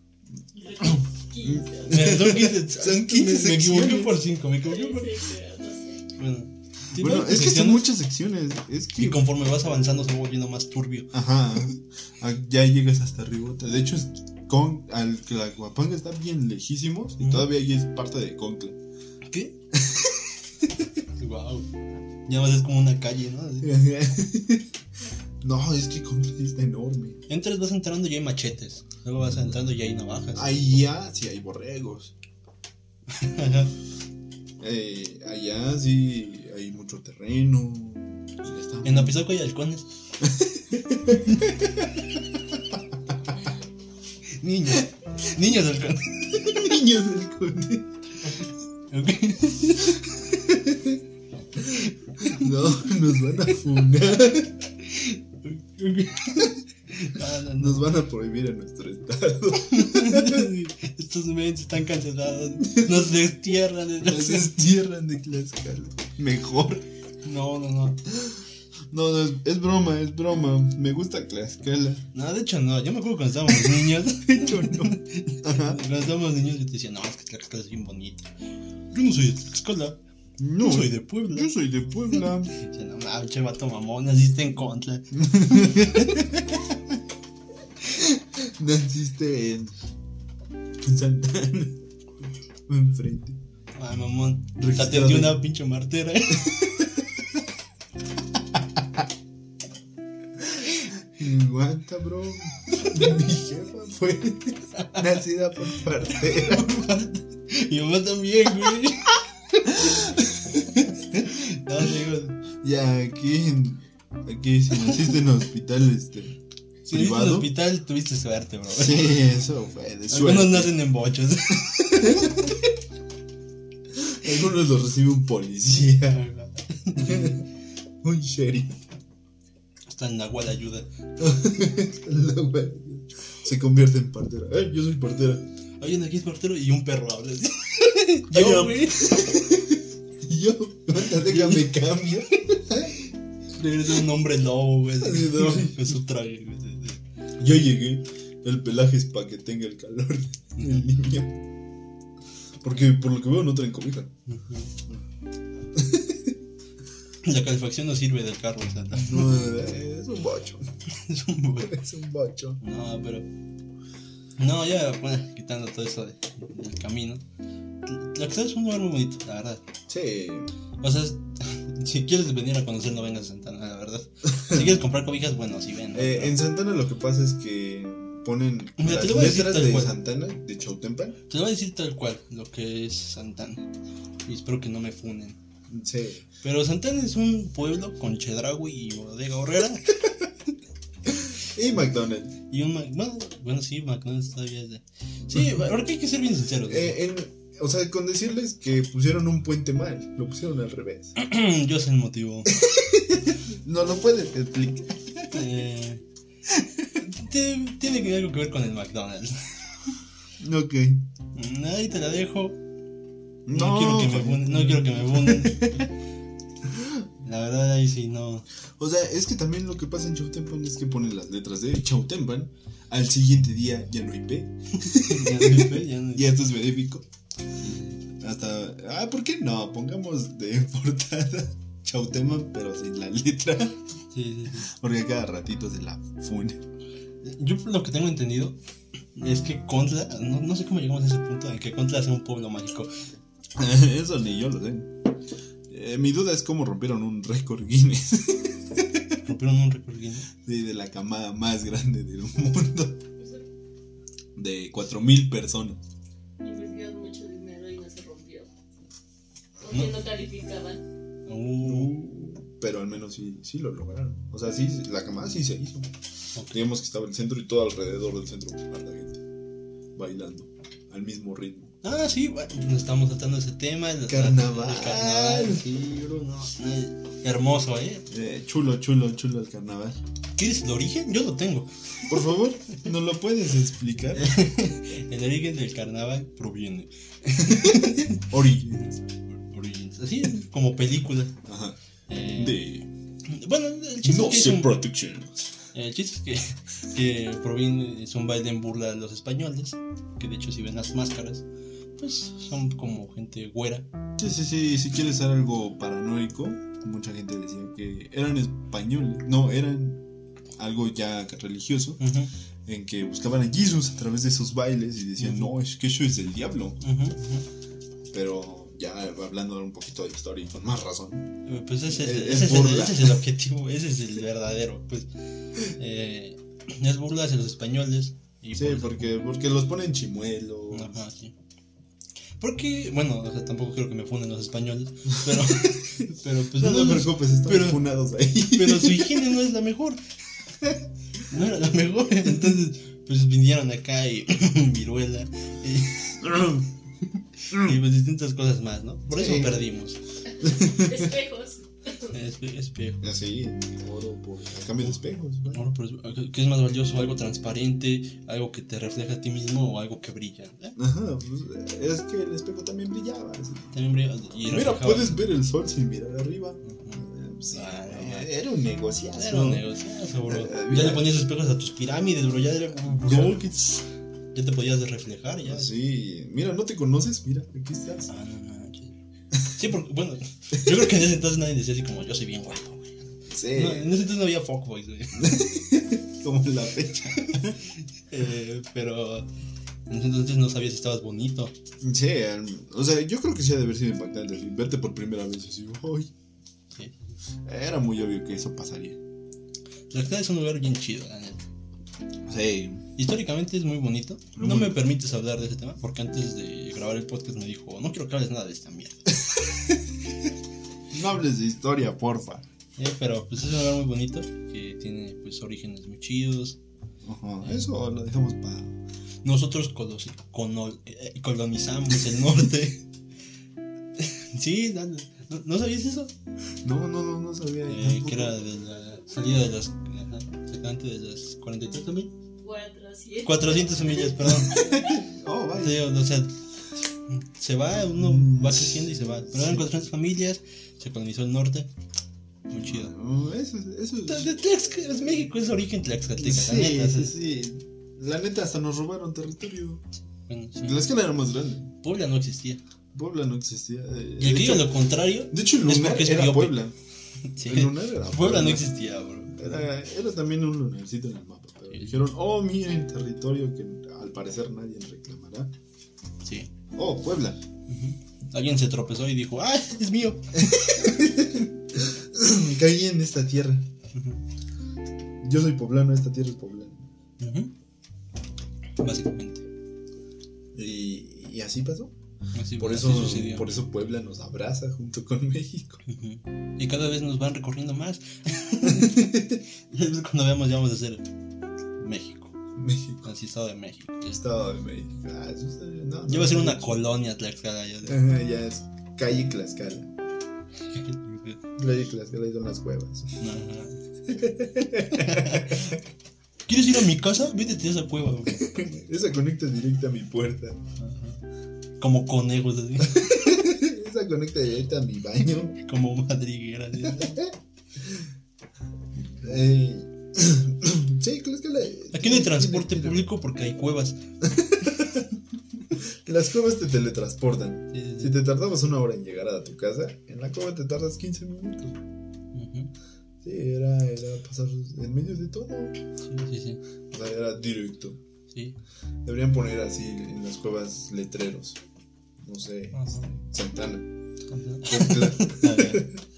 Mira, Mira, Son 15. Son 15 me, me equivoqué secciones. por 5. Me equivoqué por. Bueno, sí, Bueno, ¿no? es que son Secciones. muchas secciones. Es que. Y conforme vas avanzando, se va volviendo más turbio. Ajá. Ah, Ya llegas hasta arriba. De hecho, es con al Tlacuapanga está bien lejísimos. Y Ujú. todavía ahí es parte de Concla. ¿Qué? wow. Ya más es como una calle, ¿no? Así. no, es que Concla está enorme. Entras, vas entrando y hay machetes. Luego vas entrando y hay navajas. Allá sí hay borregos. Ajá. Eh, allá sí hay mucho terreno. Y está- en Apizaco hay halcones. Niños. Niños halcones. Niños del conde. Ok. No, nos van a funar. Ok. Ah, no, no. Nos van a prohibir en nuestro estado. Esto estos mens están cancelados, nos destierran. de Nos Tlaxcala". destierran de Tlaxcala. Mejor. No, no, no. No, no, es, es broma, es broma. Me gusta Tlaxcala. No, de hecho no. Yo me acuerdo cuando estábamos niños. De hecho, no. Ajá. cuando estábamos niños yo te decía, no, es que Tlaxcala es bien bonito. Yo no soy de Tlaxcala, No, no soy de Puebla. yo soy de Puebla. Dice, no mames, che vato mamón, naciste en contra. Naciste en. En Santana. Enfrente. Ay, Ah, mamón, te Registrado. atendió una pinche martera. Aguanta, bro. Mi jefa fue nacida por partera. y mamá también, güey. no, digo, Ya, aquí. en- Aquí, si naciste en hospital, este. si viste el ¿Privado? hospital, tuviste suerte, bro. Sí, eso fue de suerte. Algunos Algunos, nacen en bochos. los recibe un policía. Un sheriff. Hasta en Nahual ayuda. La wea. Se convierte en partera. Eh, yo soy partera. Oye, aquí es portero y un perro habla. Ay, Yo, am- güey. Y yo, ahorita déjame cambio. Regresó un hombre lobo, güey. Así, ¿no? Con su traje, güey. sí, sí. Yo llegué. El pelaje es para que tenga el calor del niño. Porque por lo que veo no traen cobija. La calefacción no sirve del carro, o sea, no. No, eh, es un bocho. es un buen- Es un bocho. No, pero. No, ya, bueno, quitando todo eso de- del camino. Tlaxcala es un lugar muy bonito, la verdad. Sí. O sea, es- si quieres venir a conocer, no vengas a Santana, la verdad. Si quieres comprar cobijas, bueno, sí ven. ¿no? Eh, en Santana lo que pasa es que ponen Mira, las te lo voy a decir letras tal de cual. Santana, de Chautempan. Te voy a decir tal cual lo que es Santana. Y espero que no me funen. Sí. Pero Santana es un pueblo con Chedragui y Bodega Horrera. Y McDonald's. Y un Mac- bueno, bueno, sí, McDonald's todavía es de. Sí, porque hay que ser bien sinceros. ¿no? Eh, en- o sea, con decirles que pusieron un puente mal, lo pusieron al revés. Mm, Yo sé el motivo. No lo puedes explicar. Eh, te- tiene que algo que ver con el McDonald's. Ok. Ahí te la dejo. No, quiero que me funen. No quiero que me funen. La verdad, ahí sí, no. O sea, es que también lo que pasa en Chautempan es que ponen las letras de Chautempan. Al siguiente día ya no hay P. Ya no hay fe, ya no hay- Ya esto es benéfico. Hasta. Ah, ¿por qué no? Pongamos de portada Chautempan, pero sin la letra. Sí, sí, sí. Porque a cada ratito se la funa. Yo por lo que tengo entendido es que Contra, no, no sé cómo llegamos a ese punto en que Contra sea un pueblo mágico. Eso ni yo lo sé. Eh, mi duda es cómo rompieron un récord Guinness Rompieron un récord Guinness. sí, de la camada más grande del mundo. De 4.000 personas. Invirtieron mucho dinero y no se rompió. Porque no calificaban. Uh, Pero al menos sí, sí lo lograron. O sea, sí, la camada sí se hizo. ok. Digamos que estaba el centro y todo alrededor del centro. pues, la gente bailando al mismo ritmo. Ah, sí, bueno, nos estamos tratando ese tema. El Carnaval. El carnaval, sí, bro, no, no, Hermoso, ¿eh? Eh, chulo, chulo, chulo el carnaval. ¿Quieres el origen? Yo lo tengo. Por favor, ¿nos lo puedes explicar? El origen del carnaval proviene. Orígenes. Origins. Así es, como película. Ajá. Eh, De Bueno, el chiste, No es, se que es un- Productions. el chiste es que, que proviene, es un baile en burla de los españoles. Que de hecho, si ven las máscaras, pues son como gente güera. Sí, sí, sí, si quieres ser algo paranoico, mucha gente decía que eran españoles, no, eran algo ya religioso, Ujú, en que buscaban a Jesús a través de esos bailes y decían, Ujú. no, es que eso es del diablo, ujú, ujú. pero ya hablando un poquito de historia y con más razón. Eh, Pues ese es, Es- ese es es el, burla. ese es el objetivo, ese es el verdadero. Pues eh, es burla hacia los españoles. Y Sí, por- porque, porque los ponen chimuelos. Ajá, sí. Porque, bueno, o sea, tampoco creo que me funen los españoles, pero, pero pues no, no, te preocupes, están pero- funados ahí. pero su higiene no es la mejor. No era la mejor, entonces pues vinieron acá y viruela y, y, pues distintas cosas más, ¿no? Por eso Sí. perdimos. Espejos. Es, este espejo. Así, oro por, a cambio de espejos. güey. Oro, pero es- eh, ¿Qué es más valioso? ¿Algo transparente? ¿Algo que te refleja a ti mismo o algo que brilla? ¿Eh? Ajá, pues, es que el espejo también brillaba. así. También brilla. Y Mira, reflejaba. puedes ver el sol sin mirar arriba. Ujú. Eh, sí, Ah, no, eh, era un negociazo. Era un negociazo, bro. Eh, ya mira. le ponías espejos a tus pirámides, bro. Ya, era como- No, que tss, ya te podías reflejar, ya. Ah, Sí, mira, no te conoces, mira, aquí estás. Ah, no manches. Sí, porque, bueno, yo creo que en ese entonces nadie decía así como yo soy bien guapo, güey. Sí, No, en ese entonces no había fuckboys, güey. como la fecha. Eh, pero en ese entonces no sabías si estabas bonito. Sí, al- o sea, yo creo que sí ha de haber sido impactante. así, Verte por primera vez así, ¡ay! Sí. Era muy obvio que eso pasaría. Tlaxcala es un lugar bien chido, la neta. Sí, Históricamente es muy bonito. Muy No me bonito. permites hablar de ese tema porque antes de grabar el podcast me dijo, no quiero que hables nada de esta mierda. no hables de historia, porfa. Eh, pero pues es un lugar muy bonito que tiene pues orígenes muy chidos. Ajá, eso lo dejamos para. Nosotros colos- cono- eh, colonizamos el norte. sí, no, no- ¿no sabías eso? No, no, no, no sabía. Eh, tampoco. que era de la salida de las... ajá, Exactamente de las 43 mil. Cuatro, siete. 400 millas, perdón. Oh, vaya. Te digo, o sea, se va, uno va creciendo y se va. Pero eran 400 familias, se colonizó el norte. Muy chido. Mm, Eso, es- eso es- De- de Tlaxca- es México es origen tlaxcalteca, Sí, la neta. o sea, sí, sí. La neta, hasta nos robaron territorio. bueno, sí. La escala era más grande. Puebla no existía. Puebla no existía. eh, Y de, el que diga hecho, lo contrario, de hecho, el es lunar porque es era miope. Puebla. sí, El lunar era Puebla no existía, bro. Era, era también un lunarcito en el mapa. Pero dijeron, oh, miren, territorio que al parecer nadie reclamará. Sí. Oh, Puebla. Ujú. Alguien se tropezó y dijo, ¡ah, es mío! Caí en esta tierra. Ujú. Yo soy poblano, esta tierra es poblana. Ujú. Básicamente. Y, y así pasó. Así- Por pues así eso, sucedió. por eso Puebla nos abraza junto con México. Ujú. Y cada vez nos van recorriendo más. Cuando veamos, ya vamos a hacer México, México. así Estado de México. Ya está. Estado de México. Ah, eso está bien. No, Ya no, va a ser una no. colonia Tlaxcala. ya de- Ajá, ya es calle Tlaxcala. Calle Tlaxcala y son las cuevas. Ajá. ¿Quieres ir a mi casa? Vete a esa cueva. güey. Esa conecta directa a mi puerta. Ajá. Como conejos, así. Esa conecta directa a mi baño. como madrigueras. así. Eh, sí, Tlaxcala. Aquí no hay transporte público porque hay cuevas. Las cuevas te teletransportan. Sí, sí, sí. Si te tardabas una hora en llegar a tu casa, en la cueva te tardas 15 minutos. Ujú. Sí, era, era pasar en medio de todo. O Sí, sí, sí. sea, era directo. Sí. Deberían poner así en las cuevas letreros. No sé, Ajá. este, Santana. Ajá. Cuautla. A ver.